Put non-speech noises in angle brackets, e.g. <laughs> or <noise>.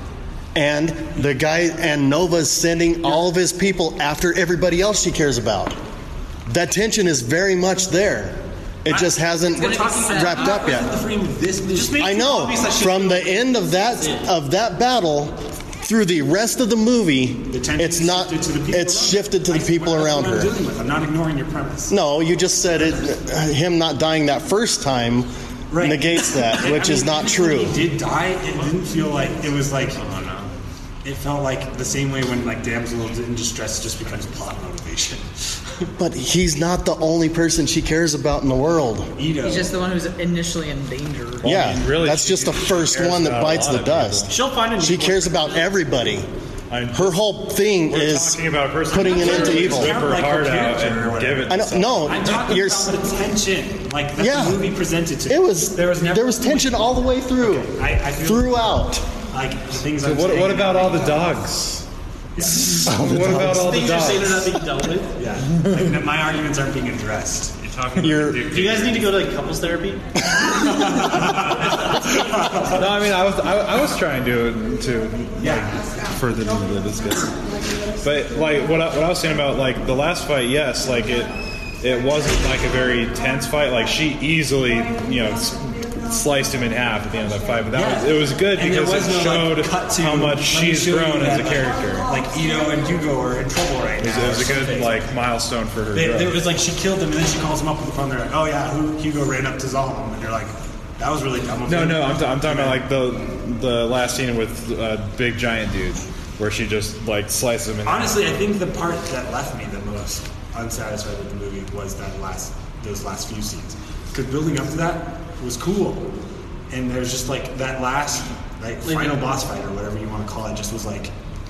And the guy and Nova's sending all of his people after everybody else she cares about. That tension is very much there. It just hasn't We're talking about- wrapped up In the yet. frame of this movie, Just make I it know. obvious that she- From the end of that of that battle through the rest of the movie, the tension it's is not shifted to the people it's around shifted to the her. people That's what around I'm her. dealing with. I'm not ignoring your premise. No, you just said it. Him not dying that first time Right. negates that, <laughs> I which mean, is not even true. When he did die. It didn't feel like it was like. It felt like the same way when like damsel in distress just becomes plot motivation. <laughs> But he's not the only person she cares about in the world. Ito. He's just the one who's initially in danger. yeah, mean, really, that's she- just the she first cares one about that a bites lot the of people. dust. She'll find a new She one. cares about everybody. I'm- Her whole thing We're is talking about a person putting it into Just evil. Whip her Like her heart out character or and whatever. give it. I know, no, I'm talking you're, about the tension, like that Yeah. the movie presented to. it me. was there was, tension all the way through, I, I feel throughout. like the things. So I'm what, saying- what about all the dogs? <laughs> what about all the Things you're saying are dogs? not being dealt with. Yeah, like, that my arguments aren't being addressed. You're talking about You're- Dick Do you guys need to go to like couples therapy? No, I mean I was I, I was trying to to Yeah, further into the discussion. But like what I, what I was saying about like the last fight, yes, like it it wasn't like a very tense fight. Like she easily you know s- sliced him in half at the end of that fight. But that was it was good And there because it was no, like, showed cut to, how let much me she's show you grown as that, a like- character. Like Ito and Hugo are in trouble right It was, now. it was or a good something. like milestone for her. They, growth. it was like she killed him, and then she calls him up on the phone. They're like, "Oh yeah, who, Hugo ran up to Zalm," and they're like, "That was really dumb." of No, him." no, I'm, t- I'm talking about like the the last scene with uh, big giant dude, where she just like slices him. In half. Honestly, I think the part that left me the most unsatisfied with the movie was that last those last few scenes. Because building up to that was cool, and there's just like that last like final boss fight or whatever you want to call it. Just was like,